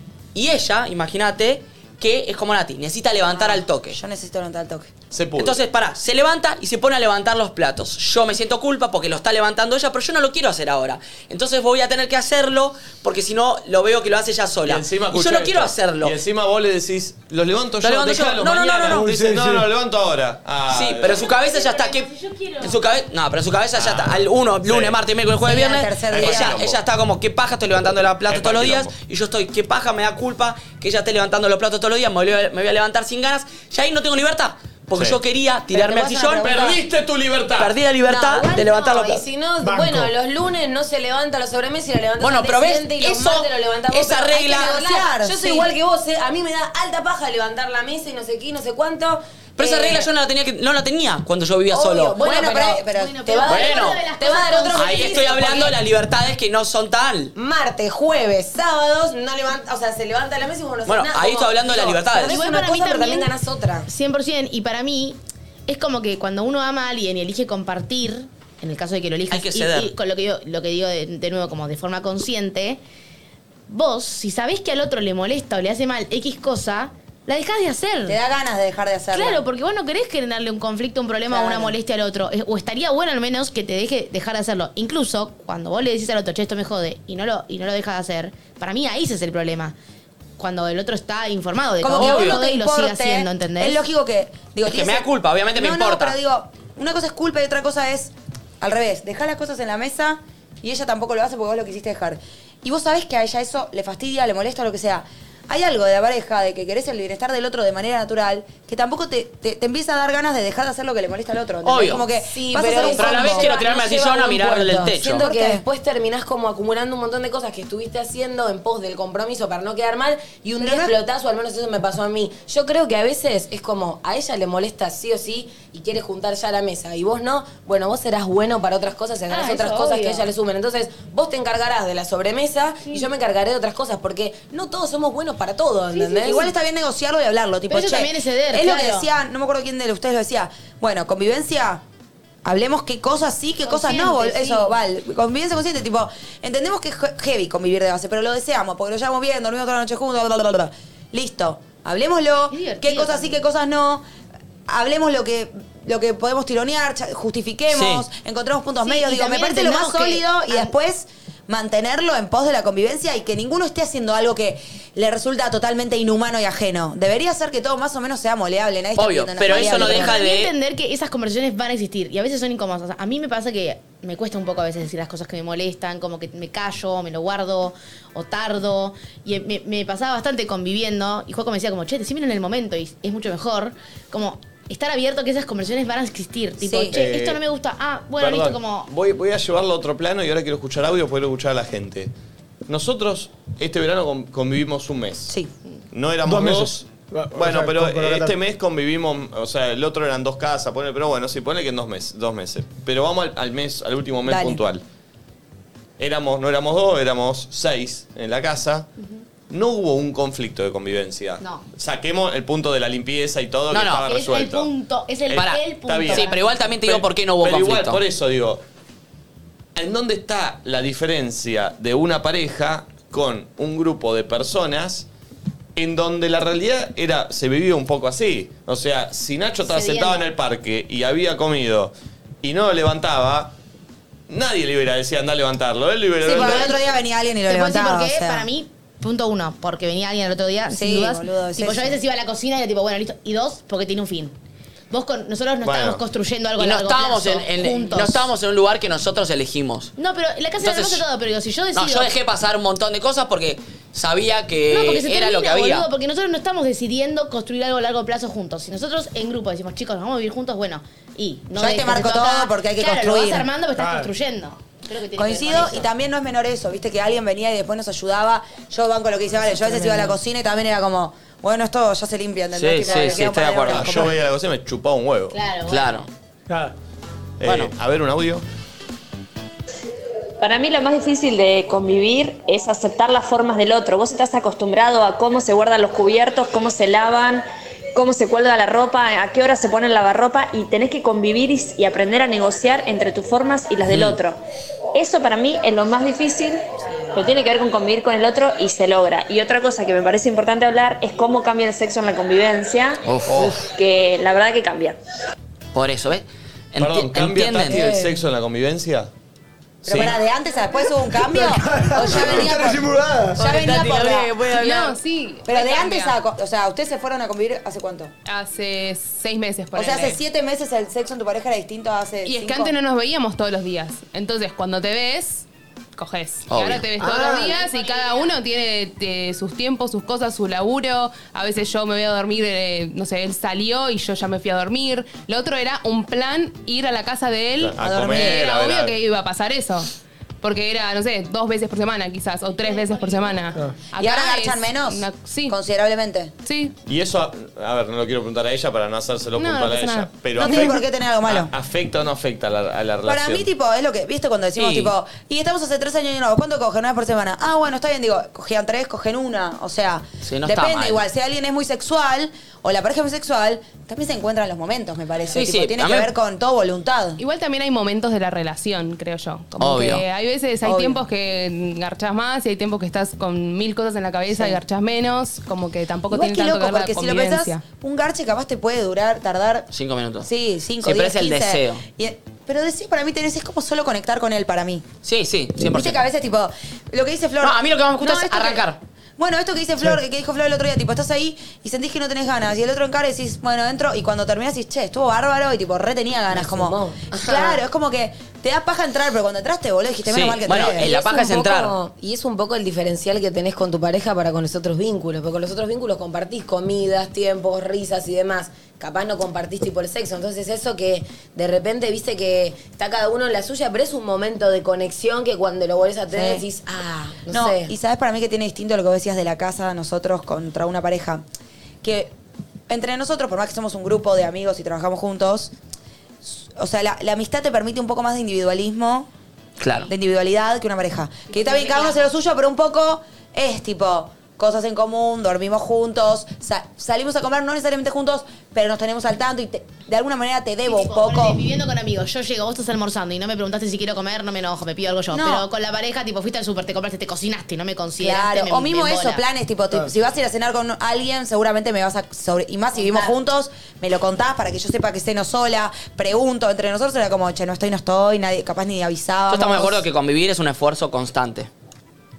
y ella, imagínate, que es como Nati, necesita levantar al toque. Ah. Yo necesito levantar el toque. Se pudo. Entonces, pará, se levanta y se pone a levantar los platos. Yo me siento culpa porque lo está levantando ella, pero yo no lo quiero hacer ahora. Entonces voy a tener que hacerlo porque si no, lo veo que lo hace ella Y sola. encima, Y yo escuchá no esto. quiero hacerlo. Y encima vos le decís, los levanto yo, levanto yo. dejalo No, no, no, mañana. no, no. Dice, Sí, no, sí. no, lo levanto ahora. Ah, Ah, Sí, pero en su cabeza ya está. ¿qué? En su cabe- no, pero en su cabeza ya está. Al 1, lunes, Sí. martes, miércoles, jueves, Sí, al viernes. tercer día. Ella, Quilombo. ella está como, qué paja, estoy levantando los platos Es todos los días. quilombo. Y yo estoy, qué paja, me da culpa que ella esté levantando los platos todos los días. Me voy a, me voy a levantar sin ganas. Ya ahí no tengo libertad. Porque Sí. yo quería tirarme te al vas a sillón. preguntar- Perdiste tu libertad. Perdí la libertad No, igual de levantar no, los platos. Y si no, Banco. bueno, los lunes no se levanta la sobremesa y la levantas Bueno, al día pero ves, siguiente y los eso- martes lo levantás vos, esa pero hay que regla- negociar. Yo soy Sí. igual que vos, ¿eh? a mí me da alta paja levantar la mesa y no sé qué, no sé cuánto. Pero esa Eh, regla yo no la tenía, que- no la tenía cuando yo vivía solo. Bueno, Bueno, pero, pero- pero te va a dar, Bueno. te va a dar otro Ahí beneficio, estoy hablando de porque las libertades que no son tal. Martes, jueves, sábados, no levanta, o sea, se levanta la mesa y vos no Bueno, haces nada, ahí estoy como, hablando de las digo, libertades. perdés Igual una para mí cosa, pero también también- ganás otra. 100%. Y para mí, es como que cuando uno ama a alguien y elige compartir, en el caso de que lo elijas, Hay que y- ceder. y con lo que, yo, lo que digo de, de nuevo, como de forma consciente, vos, si sabés que al otro le molesta o le hace mal X cosa, la dejás de hacer. Te da ganas de dejar de hacerlo. Claro, porque vos no querés generarle un conflicto, un problema o una Claro. molestia al otro. Es- O estaría bueno al menos que te deje dejar de hacerlo. Incluso cuando vos le decís al otro, che, esto me jode, y no lo, y no lo deja de hacer, para mí ahí ese es el problema. Cuando el otro está informado de Como que que a vos lo no jode te y lo sigue importe. haciendo, ¿entendés? Es lógico que. Digo, Es que tienes- me da culpa, obviamente me No, importa. No, pero digo, una cosa es culpa y otra cosa es al revés. Dejá las cosas en la mesa y ella tampoco lo hace porque vos lo quisiste dejar. Y vos sabés que a ella eso le fastidia, le molesta, lo que sea. Hay algo de la pareja, de que querés el bienestar del otro de manera natural, que tampoco te, te- te empieza a dar ganas de dejar de hacer lo que le molesta al otro. ¿entendés? Obvio. Como que Sí, vas a pero- hacer un Pero a la vez combo. quiero tirarme al lleva sillón a buen mirar el puerto. techo. Siento que ¿Por qué? después terminás como acumulando un montón de cosas que estuviste haciendo en pos del compromiso para no quedar mal y un Pero día no- explotás, o al menos eso me pasó a mí. Yo creo que a veces es como a ella le molesta sí o sí y quiere juntar ya la mesa y vos no, bueno, vos serás bueno para otras cosas y harás Ah, otras eso, cosas que obvio. a ella le sumen. Entonces, vos te encargarás de la sobremesa y yo me encargaré de otras cosas porque no todos somos buenos para todo, ¿entendés? Igual está bien negociarlo y hablarlo. Tipo, Pero eso che, también es ceder, Es lo que claro. decía, no me acuerdo quién de ustedes lo decía. Bueno, convivencia. Hablemos qué cosas sí, qué cosas no. bol- Consciente, sí. Eso, vale. Convivencia consciente. Tipo, entendemos que es he- heavy convivir de base, pero lo deseamos porque lo llevamos bien, dormimos toda la noche juntos. bla, bla, bla, bla. Listo. Hablemoslo. Es divertido Qué cosas sí, también. qué cosas no. Hablemos lo que lo que podemos tironear, cha- justifiquemos, Sí. encontremos puntos Sí, medios. y Digo, me también parece lo más entendamos que- sólido y an- después mantenerlo en pos de la convivencia y que ninguno esté haciendo algo que le resulta totalmente inhumano y ajeno. Debería ser que todo más o menos sea moleable. Nadie está Obvio, pidiendo nada pero eso no moleable, deja pero- También de. entender que esas conversaciones van a existir y a veces son incómodas. O sea, a mí me pasa que me cuesta un poco a veces decir las cosas que me molestan, como que me callo, me lo guardo o tardo. Y eh, me, me pasaba bastante conviviendo y Juaco me decía como, che, decímelo en el momento y es mucho mejor. Como estar abierto a que esas conversaciones van a existir. Tipo, Sí. che, Eh, esto no me gusta. Ah, bueno, Perdón, listo, como... Voy, voy a llevarlo a otro plano y ahora quiero escuchar audio para poder escuchar a la gente. Nosotros este verano con- convivimos un mes. Sí. No éramos Dos dos. meses. O Bueno, sea, pero con- con la eh, este Qatar. mes convivimos, o sea, el otro eran dos casas, ponele, pero bueno, sí, ponle que en dos meses, dos meses. Pero vamos al, al mes, al último mes Dale. puntual. Éramos, no éramos dos, éramos seis en la casa. No hubo un conflicto de convivencia. No. Saquemos el punto de la limpieza y todo No, que no. estaba Es resuelto. el punto, es el, Pará, el está punto. bien. Sí, pero igual también te digo por qué no hubo pero conflicto. Igual, por eso digo, ¿en dónde está la diferencia de una pareja con un grupo de personas en donde la realidad era, se vivía un poco así? O sea, si Nacho estaba Cediendo. sentado en el parque y había comido y no lo levantaba, nadie le iba a decir anda a levantarlo. Él le iba a Sí, porque el levantar. otro día venía alguien y lo ¿Te puedo decir levantaba. por qué? o sea. Para mí, punto uno, porque venía alguien el otro día, Sí, sin dudas. boludo, es tipo, yo a eso. veces iba a la cocina y era tipo, bueno, listo. Y dos, porque tiene un fin. Vos con, nosotros no Bueno. estábamos construyendo algo Y a no largo estábamos, plazo, en, en- juntos. no estábamos en un lugar que nosotros elegimos. No, pero la casa era Entonces, hermosa y todo, pero digo, si yo decido... No, yo dejé pasar un montón de cosas porque sabía que No, porque se era termina, lo que había. boludo, porque nosotros no estamos decidiendo construir algo a largo plazo juntos. Si nosotros en grupo decimos, chicos, nos vamos a vivir juntos, bueno, y... No Yo ahí te dejes este marco esto acá. todo porque hay que claro, lo construir. vas armando porque Claro. estás construyendo. Creo que tiene que ver con Coincido eso. y también no es menor eso, viste que alguien venía y después nos ayudaba. Yo banco lo que dice, vale, yo a veces iba a la cocina y también era como, bueno, esto ya se limpia, ¿entendés? Sí, sí, Tipo, queda sí, un estoy de par acuerdo. Ah, horas yo como- veía la cocina y me chupaba un huevo. Claro, bueno. Claro. Nada. Eh, Bueno. a ver un audio. Para mí lo más difícil de convivir es aceptar las formas del otro. Vos estás acostumbrado a cómo se guardan los cubiertos, cómo se lavan, cómo se cuelga la ropa, a qué hora se pone el lavarropa y tenés que convivir y, y aprender a negociar entre tus formas y las del Mm. otro. Eso para mí es lo más difícil, pero tiene que ver con convivir con el otro y se logra. Y otra cosa que me parece importante hablar es cómo cambia el sexo en la convivencia, Uf, que la verdad que cambia. Por eso, ¿ves? Enti- Perdón, ¿cambia ¿entienden? Tati el sexo en la convivencia? Pero Sí. pará, de antes a después hubo un cambio. o ya venía Está por, disimulada. ya venía por la- No, sí. Pero de cambia. antes a. co- O sea, ¿ustedes se fueron a convivir hace cuánto? Hace seis meses, por O sea, hace siete meses el sexo en tu pareja era distinto a hace. Y es que cinco. antes no nos veíamos todos los días. Entonces, cuando te ves, coges. Y Obvio. ahora te ves todos Ah. los días y cada uno tiene eh, sus tiempos, sus cosas, su laburo. A veces yo me voy a dormir, eh, no sé, él salió y yo ya me fui a dormir. Lo otro era un plan ir a la casa de él A comer, Era a ver, obvio a- que iba a pasar eso. Porque era, no sé, dos veces por semana quizás, o tres veces por semana. Ah. ¿Y Acá ahora es garchan menos? una- sí, Considerablemente. sí. Y eso, a, a ver, no lo quiero preguntar a ella para no hacérselo No, no puntual a pasa ella. nada. Pero No tiene por qué tener algo malo. a- ¿Afecta o no afecta a la, a la relación? Para mí, tipo, es lo que, ¿viste? Cuando decimos, Sí. tipo, y estamos hace tres años y no, ¿cuánto cogen? Una vez por semana. Ah, bueno, está bien, digo, cogían tres, cogen una. O sea, Sí, no está depende mal. igual. Si alguien es muy sexual o la pareja es muy sexual, también se encuentran los momentos, me parece. Sí, tipo, sí, tiene a que mí- ver con todo voluntad. Igual también hay momentos de la relación, creo yo. Como Obvio. que hay veces, hay Obvio. tiempos que garchas más y hay tiempos que estás con mil cosas en la cabeza y garchas menos. Como que tampoco Igual tiene que tanto loco, que ver porque la si lo pensás, convivencia. un garche capaz te puede durar, tardar. Cinco minutos. Sí, cinco Sí, pero diez, es el 15. deseo. Y- pero decir para mí tenés, es como solo conectar con él para mí. Sí, sí, 100%. Viste que a veces, tipo, lo que dice Flor. No, a mí lo que más me gusta es esto que- arrancar. bueno, esto que dice Flor, que dijo Flor el otro día, tipo, estás ahí y sentís que no tenés ganas. Y el otro encara y decís, bueno, entro. Y cuando terminás decís, che, estuvo bárbaro. Y tipo, re tenía ganas. Me Como, sumó. claro, es como que te da paja entrar, pero cuando entraste, boludo, dijiste, menos Sí, mal que bueno, entré. el- la es paja un es entrar. poco- y es un poco el diferencial que tenés con tu pareja para con los otros vínculos. Porque con los otros vínculos compartís comidas, tiempos, risas y demás. Capaz no compartís tipo el sexo. Entonces eso que de repente viste que está cada uno en la suya, pero es un momento de conexión que cuando lo volvés a tener Sí. decís, ah, no, No, sé. y sabes para mí que tiene distinto lo que vos decías de la casa nosotros contra una pareja. Que entre nosotros, por más que somos un grupo de amigos y trabajamos juntos, s- o sea, la, la amistad te permite un poco más de individualismo, Claro. de individualidad que una pareja. Que está bien, cada uno hace lo suyo, pero un poco es tipo cosas en común, dormimos juntos, sa- salimos a comer no necesariamente juntos, pero nos tenemos al tanto y te- de alguna manera te debo un Tipo, ponele, poco. Viviendo con amigos, yo llego, vos estás almorzando y no me preguntaste si quiero comer, no me enojo, me pido algo yo. No. Pero con la pareja, tipo, fuiste al súper, te compraste, te cocinaste, no me consideraste. Claro, me- o mismo me eso, embola. planes, tipo, te- si vas a ir a cenar con alguien, seguramente me vas a... sobre- y más si vivimos juntos, me lo contás para que yo sepa que ceno sola, pregunto, entre nosotros era como, che, no estoy, no estoy, nadie, capaz ni avisaba. Yo estamos de acuerdo que convivir es un esfuerzo constante.